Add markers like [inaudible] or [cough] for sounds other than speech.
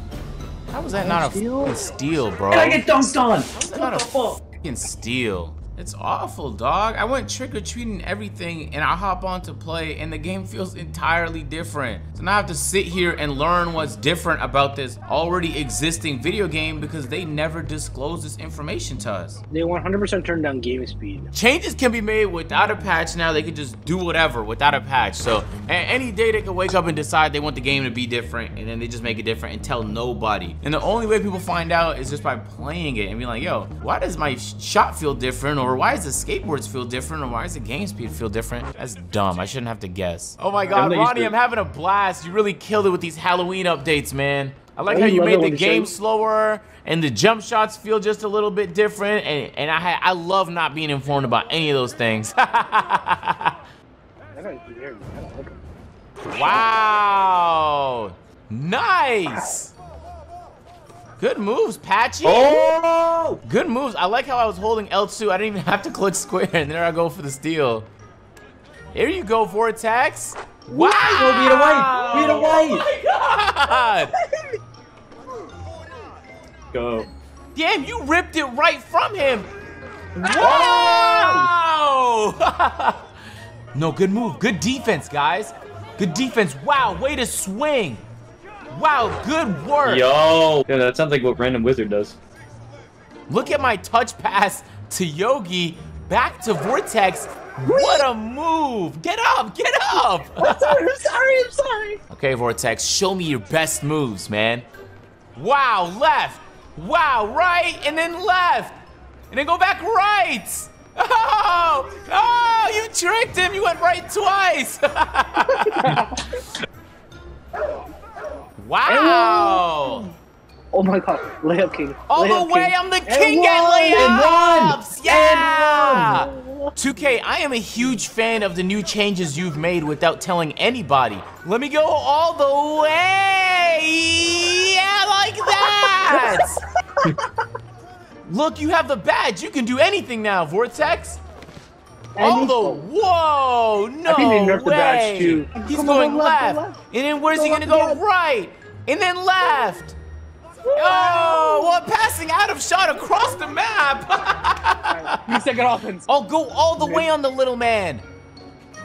How was that not a Steal? fucking steal, bro? And I get dunked on. That's not a fucking steal. It's awful, dog. I went trick or treating everything and I hop on to play and the game feels entirely different. So now I have to sit here and learn what's different about this already existing video game because they never disclose this information to us. They 100% turned down game speed. Changes can be made without a patch now. They can just do whatever without a patch. So any day they can wake up and decide they want the game to be different and then they just make it different and tell nobody. And the only way people find out is just by playing it and be like, yo, why does my shot feel different? Or why does the skateboards feel different? Or why does the game speed feel different? That's dumb. I shouldn't have to guess. Oh my god, Haven't they used Ronnie, I'm having a blast. You really killed it with these Halloween updates, man. I like I how you made the game say- slower and the jump shots feel just a little bit different and, and I I love not being informed about any of those things. [laughs] wow. guy's Good moves, Patchy. Oh! Good moves. I like how I was holding L2. I didn't even [laughs] have to click square and there I go for the steal. Here you go, Vortex. Wow. Go, we had a white. We had a white. Oh my god. [laughs] Go. Damn, you ripped it right from him. Wow! [laughs] no, good move. Good defense, guys. Good defense. Wow, way to swing. Wow, good work. Yo. Yeah, that sounds like what Random Wizard does. Look at my touch pass to Yogi, back to Vortex. What a move. Get up, get up. [laughs] I'm sorry, I'm sorry, I'm sorry. okay, Vortex, show me your best moves, man. Wow, left. Wow, right, and then left. And then go back right. Oh, oh, you tricked him. You went right twice. [laughs] [laughs] wow. Oh my god, layup king. All layup the way, king. I'm the And king at one, and layups. Yeah. 2K, I am a huge fan of the new changes you've made without telling anybody. Let me go all the way. Yeah, like that. [laughs] Look, you have the badge. You can do anything now, Vortex. All the whoa, no I think they nerfed the badge, too. He's Come going go left, left. left. and then where's Go he gonna go? Right, and then left. Oh, what passing out of shot across the map. [laughs] You second offense. oh, go all the way on the little man.